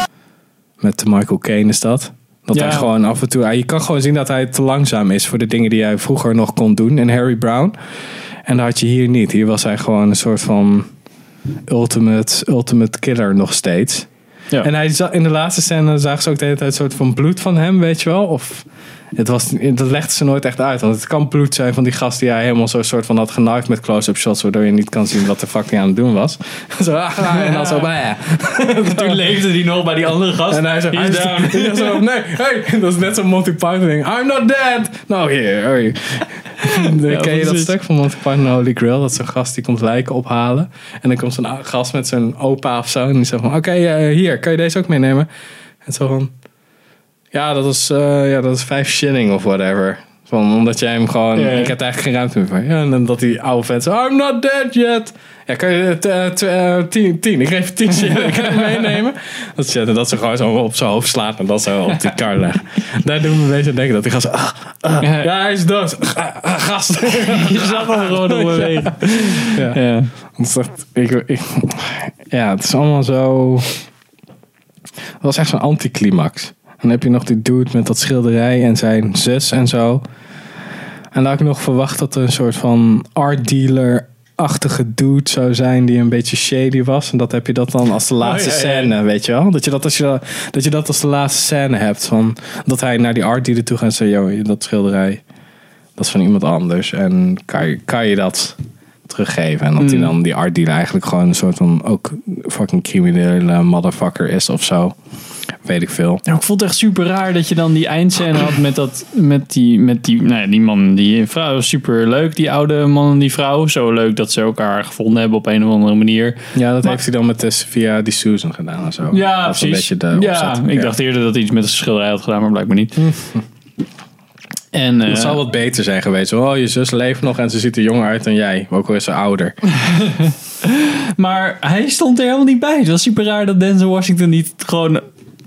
Met Michael Caine is dat. Dat Ja. hij gewoon af en toe... Je kan gewoon zien dat hij te langzaam is voor de dingen die hij vroeger nog kon doen in Harry Brown. En dat had je hier niet. Hier was hij gewoon een soort van ultimate, ultimate killer nog steeds. Ja. En hij zag, in de laatste scène zagen ze ook de hele tijd een soort van bloed van hem, weet je wel? Of het was, dat legden ze nooit echt uit. Want het kan bloed zijn van die gast die hij helemaal zo'n soort van had genaaid met close-up shots, waardoor je niet kan zien wat de fuck hij aan het doen was. zo, ah, en dan zo, bah. toen leefde hij nog bij die andere gast. En hij zo, He's down. zo, nee, hey, dat is net zo'n Monty Python ding. I'm not dead. No, here, ken je dat stuk van Monty Python Holy Grail? Dat zo'n gast die komt lijken ophalen. En dan komt zo'n gast met zijn opa of zo. En die zegt van, oké, eh, hier, kan je deze ook meenemen? En zo van, ja, dat is, eh, ja, dat is vijf shilling of whatever. Van, omdat jij hem gewoon... Ja, ja. Ik heb eigenlijk geen ruimte meer voor. Ja, en dan dat die oude vent zo... I'm not dead yet. Ja, kan je het eh, tw- eh, tien, tien? Ik geef tien shilling. Kan je meenemen? Dat, ze- dat ze gewoon zo op zijn hoofd slaat en dat zo op die kar legt. Daar doen we een beetje aan denken dat gaat zo... ah, ah, ja, hij is dood. Ah, gast. Je zag hem gewoon nog bewegen. Ja. Ja. Dat echt- ik, ik, ja, het is allemaal zo... Het was echt zo'n anticlimax. Dan heb je nog die dude met dat schilderij en zijn zus en zo. En had ik nog verwacht dat er een soort van art dealer-achtige dude zou zijn die een beetje shady was. En dat heb je dat dan als de laatste ja, ja. scène, weet je wel? Dat je dat, als je, dat je dat als de laatste scène hebt. Van, dat hij naar die art dealer toe gaat en zegt, joh, dat schilderij, dat is van iemand anders. En kan je, kan je dat teruggeven? En dat hij dan die art dealer eigenlijk gewoon een soort van ook fucking criminele motherfucker is of zo. Weet ik veel. Ja, ik vond het echt super raar dat je dan die eindscène had met, dat, met, die, met die, nou ja, die man die vrouw. Super leuk, die oude man en die vrouw. Zo leuk dat ze elkaar gevonden hebben op een of andere manier. Ja, dat Maar- heeft hij dan met via die Susan gedaan en zo. Ja, is een precies. beetje de ja, opzet. ik dacht eerder dat hij iets met een schilderij had gedaan, maar blijkbaar niet. En, eh, Het zou wat beter zijn geweest. Oh, je zus leeft nog en ze ziet er jonger uit dan jij. Ook al is ze ouder. maar hij stond er helemaal niet bij. Het was super raar dat Denzel Washington niet gewoon